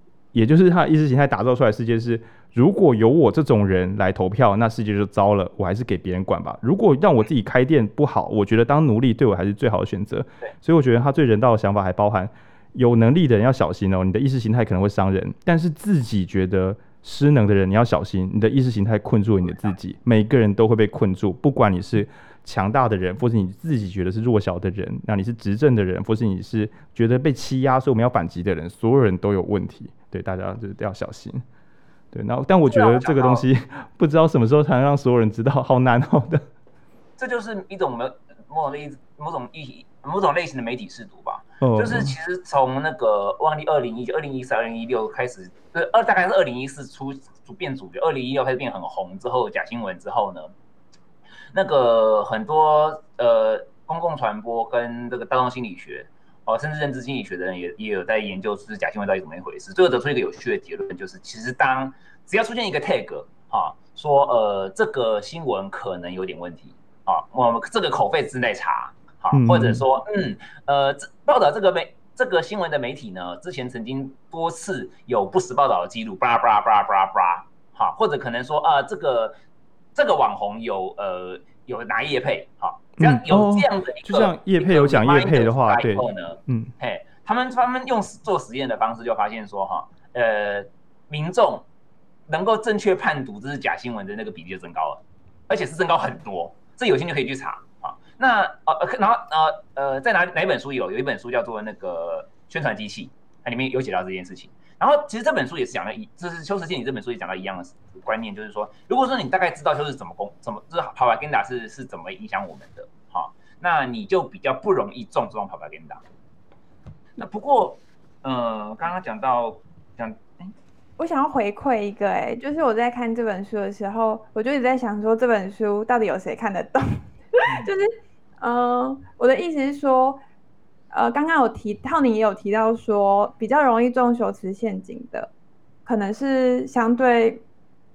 也就是他的意识形态打造出来的世界是，如果有我这种人来投票，那世界就糟了，我还是给别人管吧。如果让我自己开店不好，我觉得当奴隶对我还是最好的选择。所以我觉得他最人道的想法还包含。有能力的人要小心哦，你的意识形态可能会伤人。但是自己觉得失能的人，你要小心，你的意识形态困住了你的自己。每个人都会被困住，不管你是强大的人，或是你自己觉得是弱小的人，那你是执政的人，或是你是觉得被欺压，所以我们要反击的人，所有人都有问题。对，大家就是要小心。对，然后但我觉得这个东西不知道什么时候才能让所有人知道，好难哦的。这就是一种某某种意某种意某种类型的媒体试读吧。就是其实从那个万历二零一九、二零一四、二零一六开始，对，二大概是二零一四出主变主角，二零一六开始变很红之后，假新闻之后呢，那个很多呃公共传播跟这个大众心理学哦，甚至认知心理学的人也也有在研究，就是假新闻到底怎么一回事。最后得出一个有趣的结论，就是其实当只要出现一个 tag 啊，说呃这个新闻可能有点问题啊，我们这个口费之内查。好，或者说，嗯，呃，这报道这个媒这个新闻的媒体呢，之前曾经多次有不实报道的记录，巴拉巴拉巴拉巴拉巴拉，好，或者可能说，啊、呃，这个这个网红有呃有拿叶配，好，这样有这样的一个，就像叶配有讲叶配的话，对，嗯，嘿，他们他们用做实验的方式就发现说，哈，呃，民众能够正确判读这是假新闻的那个比例就增高了，而且是增高很多，这有兴趣可以去查。那呃，然后呃呃，在哪哪本书有有一本书叫做那个宣传机器，它里面有写到这件事情。然后其实这本书也是讲了一，就是修辞陷阱这本书也讲到一样的观念，就是说，如果说你大概知道就是怎么攻怎么就是 propaganda 是是怎么影响我们的，好，那你就比较不容易中这种 propaganda。那不过，呃，刚刚讲到讲，我想要回馈一个、哎，就是我在看这本书的时候，我就一直在想说，这本书到底有谁看得懂？就是。嗯、呃，我的意思是说，呃，刚刚有提，浩宁也有提到说，比较容易中修辞陷阱的，可能是相对，